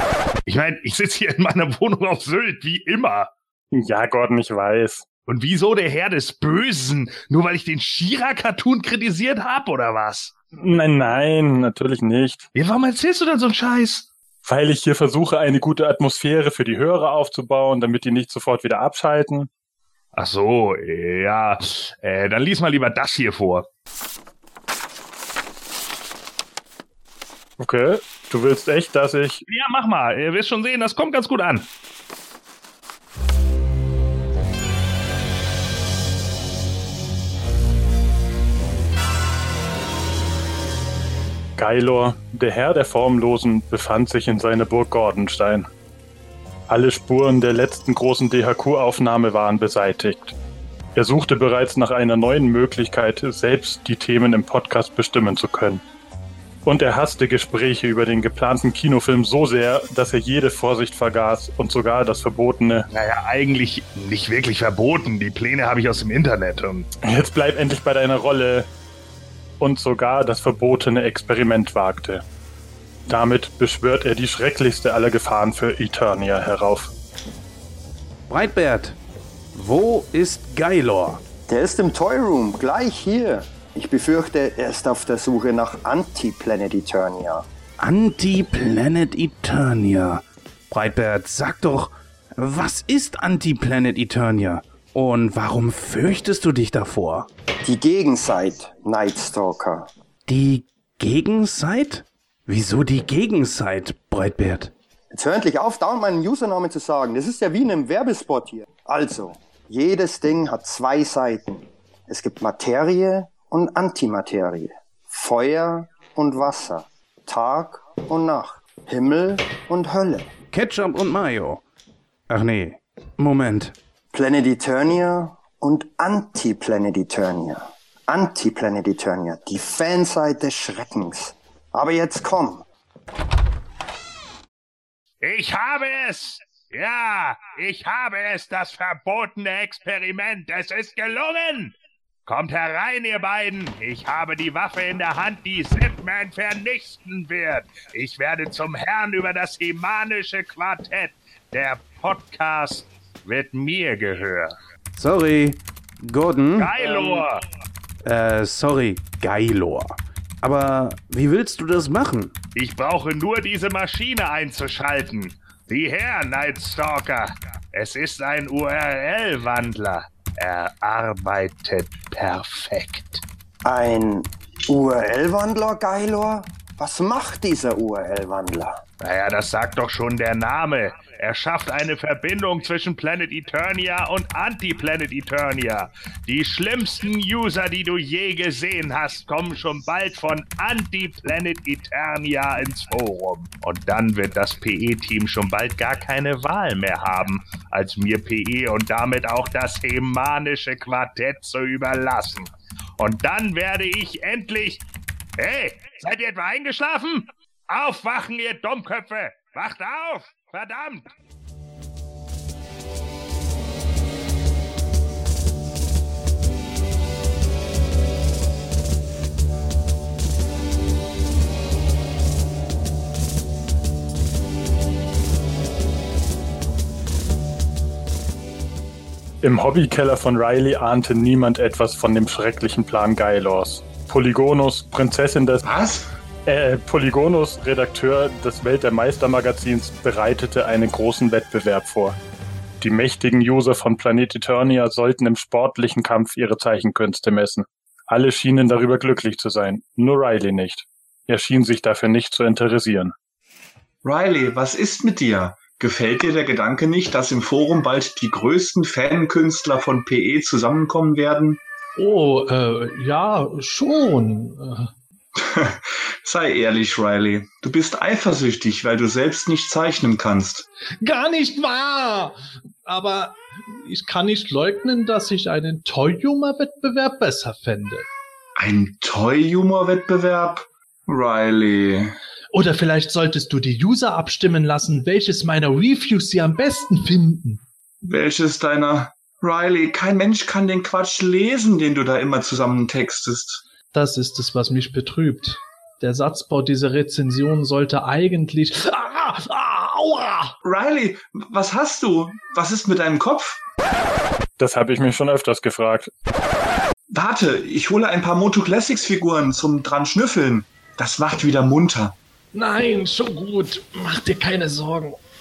Ich meine, ich sitze hier in meiner Wohnung auf Sylt, wie immer. Ja, Gordon, ich weiß. Und wieso der Herr des Bösen? Nur weil ich den Shira-Cartoon kritisiert hab, oder was? Nein, nein, natürlich nicht. Ja, warum erzählst du denn so einen Scheiß? Weil ich hier versuche, eine gute Atmosphäre für die Hörer aufzubauen, damit die nicht sofort wieder abschalten. Ach so, ja. Äh, dann lies mal lieber das hier vor. Okay, du willst echt, dass ich... Ja, mach mal. Ihr wirst schon sehen, das kommt ganz gut an. Geilor, der Herr der Formlosen, befand sich in seiner Burg Gordenstein. Alle Spuren der letzten großen DHQ-Aufnahme waren beseitigt. Er suchte bereits nach einer neuen Möglichkeit, selbst die Themen im Podcast bestimmen zu können. Und er hasste Gespräche über den geplanten Kinofilm so sehr, dass er jede Vorsicht vergaß und sogar das Verbotene. Naja, eigentlich nicht wirklich verboten. Die Pläne habe ich aus dem Internet. Und Jetzt bleib endlich bei deiner Rolle, und sogar das verbotene Experiment wagte. Damit beschwört er die schrecklichste aller Gefahren für Eternia herauf. Breitbert, wo ist Gailor? Der ist im Toy Room, gleich hier. Ich befürchte, er ist auf der Suche nach Anti-Planet Eternia. Anti-Planet Eternia. Breitbert, sag doch, was ist Anti-Planet Eternia? Und warum fürchtest du dich davor? Die Gegenseit, Nightstalker. Die Gegenseit? Wieso die Gegenseit, Breitbert? Jetzt hör endlich auf, dauernd meinen Username zu sagen. Das ist ja wie in einem Werbespot hier. Also, jedes Ding hat zwei Seiten. Es gibt Materie und Antimaterie. Feuer und Wasser. Tag und Nacht. Himmel und Hölle. Ketchup und Mayo. Ach nee, Moment. Planet Eternia und Anti-Planet Eternia. Anti-Planet Eternia, die Fanseite des Schreckens. Aber jetzt komm. Ich habe es! Ja, ich habe es, das verbotene Experiment. Es ist gelungen! Kommt herein, ihr beiden! Ich habe die Waffe in der Hand, die Sipman vernichten wird. Ich werde zum Herrn über das himanische Quartett. Der Podcast wird mir gehören. Sorry, Gordon. Geilor! Äh, sorry, Geilor. Aber wie willst du das machen? Ich brauche nur diese Maschine einzuschalten. Sieh her, Nightstalker. Es ist ein URL-Wandler. Er arbeitet perfekt. Ein URL-Wandler, Geilor? Was macht dieser URL-Wandler? Naja, das sagt doch schon der Name. Er schafft eine Verbindung zwischen Planet Eternia und Anti-Planet Eternia. Die schlimmsten User, die du je gesehen hast, kommen schon bald von Anti-Planet Eternia ins Forum. Und dann wird das PE-Team schon bald gar keine Wahl mehr haben, als mir PE und damit auch das hemanische Quartett zu überlassen. Und dann werde ich endlich... Hey, seid ihr etwa eingeschlafen? Aufwachen, ihr Dummköpfe! Wacht auf! Verdammt! Im Hobbykeller von Riley ahnte niemand etwas von dem schrecklichen Plan Gailors. Polygonus, Prinzessin des... Was? Äh, Polygonus, Redakteur des Welt der Meistermagazins, bereitete einen großen Wettbewerb vor. Die mächtigen User von Planet Eternia sollten im sportlichen Kampf ihre Zeichenkünste messen. Alle schienen darüber glücklich zu sein, nur Riley nicht. Er schien sich dafür nicht zu interessieren. Riley, was ist mit dir? Gefällt dir der Gedanke nicht, dass im Forum bald die größten Fankünstler von PE zusammenkommen werden? Oh, äh, ja, schon. Äh, Sei ehrlich, Riley. Du bist eifersüchtig, weil du selbst nicht zeichnen kannst. Gar nicht wahr! Aber ich kann nicht leugnen, dass ich einen Toyuma-Wettbewerb besser fände. Ein Toy-Humor-Wettbewerb? Riley. Oder vielleicht solltest du die User abstimmen lassen, welches meiner Reviews sie am besten finden. Welches deiner. Riley, kein Mensch kann den Quatsch lesen, den du da immer zusammentextest. Das ist es, was mich betrübt. Der Satzbau dieser Rezension sollte eigentlich. Ah, ah, aua! Riley, was hast du? Was ist mit deinem Kopf? Das habe ich mich schon öfters gefragt. Warte, ich hole ein paar Moto Classics Figuren zum dran schnüffeln. Das macht wieder munter. Nein, schon gut. Mach dir keine Sorgen.